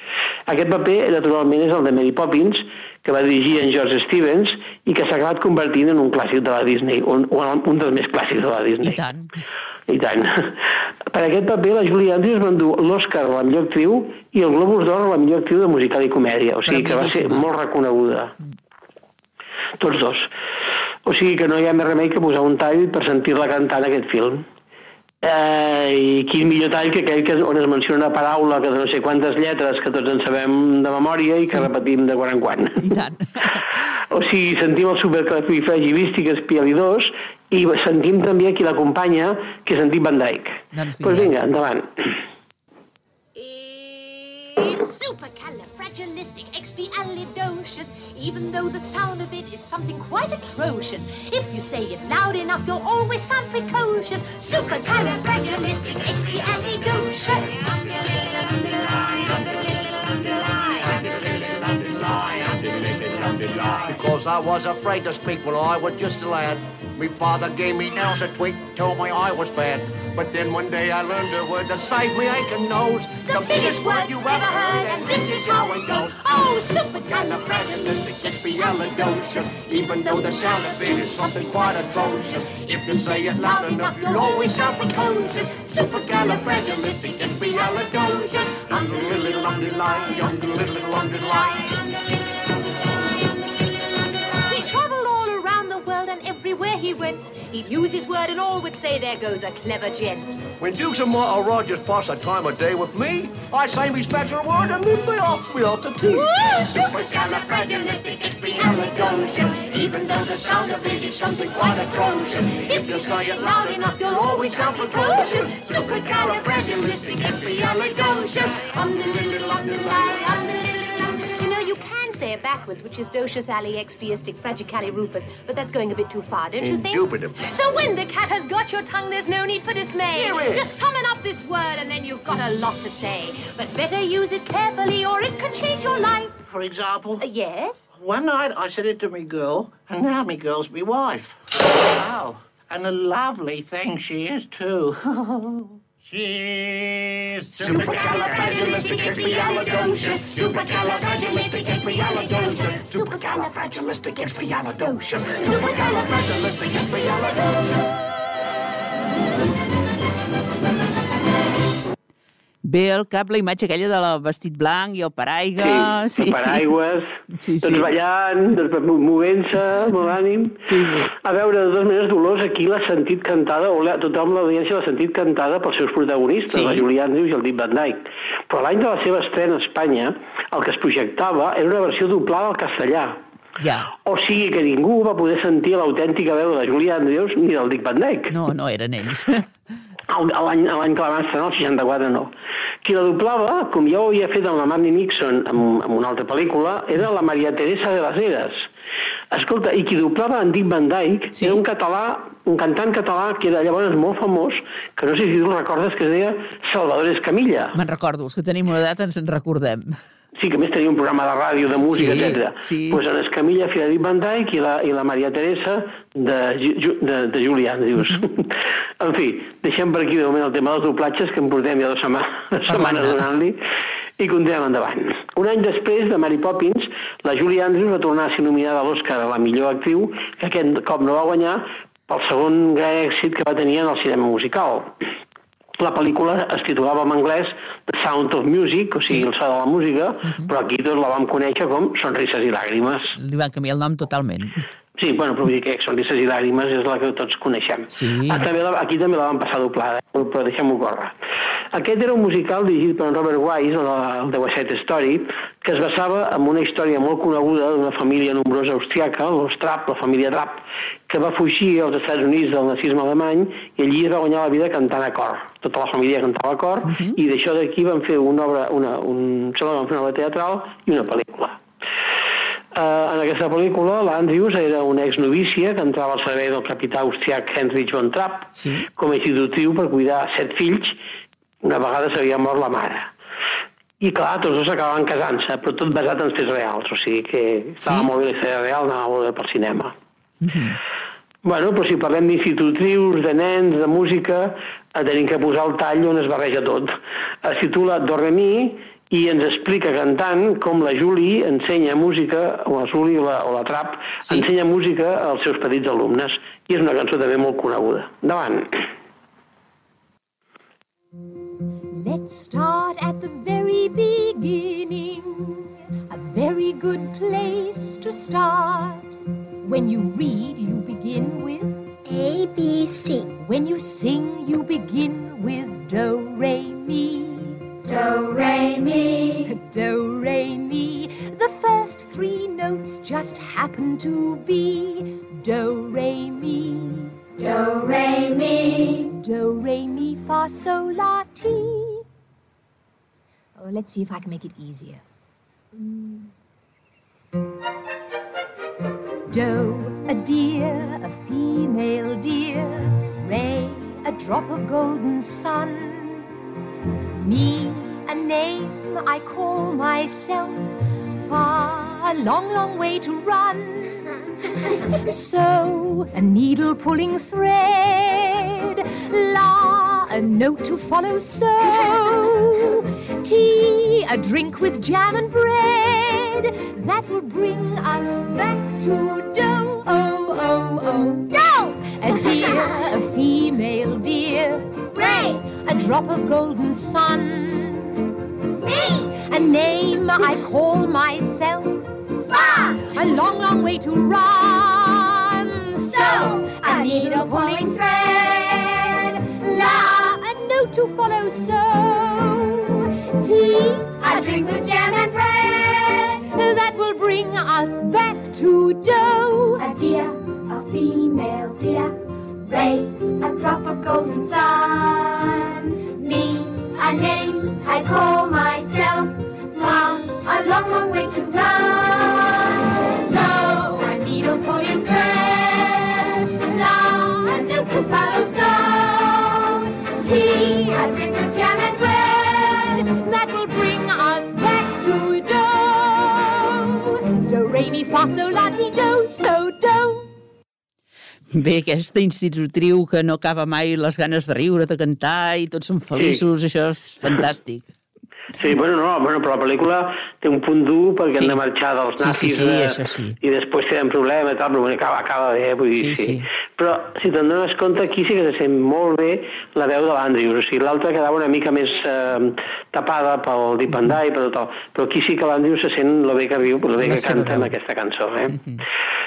Aquest paper, naturalment, és el de Mary Poppins, que va dirigir en George Stevens i que s'ha acabat convertint en un clàssic de la Disney, un, un un dels més clàssics de la Disney. I tant. I tant. Per aquest paper, la Julie Andrews va endur l'Oscar a la millor actriu i el Globus d'Or a la millor actriu de musical i comèdia. O sigui que va ser molt reconeguda. Tots dos. O sigui que no hi ha més remei que posar un tall per sentir-la cantar en aquest film. Eh, I quin millor tall que aquell que, on es menciona una paraula que de no sé quantes lletres que tots en sabem de memòria i que Sí. repetim de quan en quan. I tant. O sigui, sentim el supercalifragilístic espialidós i sentim també qui l'acompanya, que és en Dick Van Dyke. Doncs Doncs pues vinga. vinga, endavant. It's supercalifragilisticexpialidocious, even though the sound of it is something quite atrocious. If you say it loud enough, you'll always sound precocious. Because I was afraid to speak when I was just a lad. My father gave me nails a tweak, told me I was bad. But then one day I learned a word that saved me aching nose. The, biggest word you ever heard, and this is how it goes. Oh, supercalifragilisticexpialidocious. Even though the sound of it is something quite atrocious. If you say it loud enough, you'll always sound precocious. Supercalifragilisticexpialidocious. Under little under line, under little under went, He'd use his word and all would say, there goes a clever gent. When Dukes and Martha Rogers pass a time of day with me, I say me special word and lift me off me out to tea. Supercalifragilisticexpialidocious. Even though the sound of it is something quite atrocious. If you say it loud enough, you'll always sound precocious. Supercalifragilisticexpialidocious. Um, little, um, little, um, You know, you can say it backwards, which is docious ali expiistic fragicalirufus, but that's going a bit too far, don't you think? Indubitum. So when the cat has got your tongue, there's no need for dismay. Just summon up this word and then you've got a lot to say. But better use it carefully or it could change your life. For example, Uh, yes? one night I said it to me girl, and now me girl's me wife. Wow. And a lovely thing she is, too. She's Supercalifragilisticexpialidocious. Supercalifragilisticexpialidocious. Supercalifragilisticexpialidocious. Supercalifragilisticexpialidocious. Ve al cap la imatge aquella del vestit blanc i el paraigua... Sí, sí, paraigües, Sí, tots sí. ballant, tots movent-se, molt ànim. Sí, sí. A veure, de totes maneres, Dolors aquí l'ha sentit cantada, o la, tothom l'audiència l'ha sentit cantada pels seus protagonistes, Sí. la Julia Andrews i el Dick Van Dyke. Però l'any de la seva estrena a Espanya, el que es projectava era una versió doblada al castellà. Ja. O sigui que ningú va poder sentir l'autèntica veu de la Julia Andrews ni del Dick Van Dyke. No, no eren ells. L'any que la van estrenar, el 64, no. Qui la doblava, com ja ho havia fet amb la Mandy Nixon en, en una altra pel·lícula, era la Maria Teresa de las Heras. Escolta, i qui doblava en Dick Van Dyke Sí. era un català, un cantant català que era llavors molt famós, que no sé si tu recordes, que es deia Salvador Escamilla. Me'n recordo, els que tenim una edat ens en recordem. Sí, que més tenia un programa de ràdio, de música, Sí, etc. sí. Pues en Escamilla Dick Van Dyke i la, i la Maria Teresa de, de, de Julià, dius. Mhm. en fi, deixem per aquí de moment el tema dels doblatges, que en portem ja dues setmanes, setmanes donant-li, i continuem endavant. Un any després de Mary Poppins, la Julie Andrews va tornar a ser nominada a l'Oscar a la millor actriu, que aquest cop no va guanyar pel segon gran èxit que va tenir en el cinema musical. La pel·lícula es titulava en anglès The Sound of Music, o sigui, Sí. el so de la música, però aquí tots la vam conèixer com Sonrises i Làgrimes. Li van canviar el nom totalment. Sí, bueno, però vull dir que Sonrises i Làgrimes és la que tots coneixem. Sí. Ah, també la, aquí també la van passar doblada, eh? però deixem-ho córrer. Aquest era un musical dirigit per Robert Wise, el, el de West Side Story, que es basava en una història molt coneguda d'una família nombrosa austriaca, els Trapp, la família Trapp, que va fugir als Estats Units del nazisme alemany i allí es va guanyar la vida cantant a cor. Tota la família cantava a cor i d'això d'aquí van fer una obra, una, un, van fer una obra teatral i una pel·lícula. Uh, en aquesta pel·lícula, l'Andrews era una exnovícia que entrava al servei del capità austriac Heinrich von Trapp Sí. com a institutriu per cuidar set fills. Una vegada s'havia mort la mare. I clar, tots dos acabaven casant-se, però tot basat en fets reals, o sigui que estava Sí? molt bé la història real, anava molt bé pel cinema. Bueno, però si parlem d'institutrius, de nens, de música, eh, tenim que posar el tall on es barreja tot. Es titula Do Re Mi i ens explica cantant com la Julie ensenya música, o la Julie o la, o la Trap, Sí. ensenya música als seus petits alumnes. I és una cançó també molt coneguda. Endavant. Let's start at the very beginning. A very good place to start. When you read, you begin with. A B C When you sing, you begin with do, re, mi. Do Re Mi Do, re, mi. The first three notes just happen to be do, re, mi. Do Re Mi Do, re, mi, fa, sol, la, ti. Oh, let's see if I can make it easier. Do, a deer, a female deer. Ray, a drop of golden sun. Me, name I call myself. Far, a long, long way to run. So, a needle pulling thread. La, a note to follow. So, tea, a drink with jam and bread. That will bring us back to dough. Oh, oh, oh. Do A deer, a female deer. Ray A drop of golden sun. A name I call myself. Fa A long, long way to run. So, a A needle pulling thread. La, A note to follow so. tea, a drink with jam and bread. that will bring us back to dough. A deer, a female deer. Ray, a drop of golden sun. Me, a name I call myself. A long, long way to run. So, a needle pulling thread. La, a note to follow so. Tea, a drink with jam and bread. That will bring us back to dough. Do, re, mi, fa, sol, la, ti, do, so, do. Bé, aquesta institutriu que no acaba mai les ganes de riure, de cantar i tots són feliços, això és fantàstic. Sí, bueno, no, bueno, però la pel·lícula té un punt dur perquè Sí. han de marxar dels Sí, sí, nazis sí, eh, això sí. i després tenen problemes i tal, però bueno, acaba, acaba bé, vull dir, Sí, sí. sí. Però si te'n dones compte, aquí sí que se sent molt bé la veu de l'Andrews, o sigui, l'altra quedava una mica més eh, tapada pel Deep and Die, per tot el... però aquí sí que l'Andrews se sent lo bé que viu, lo bé La que canta en veu. aquesta cançó, eh?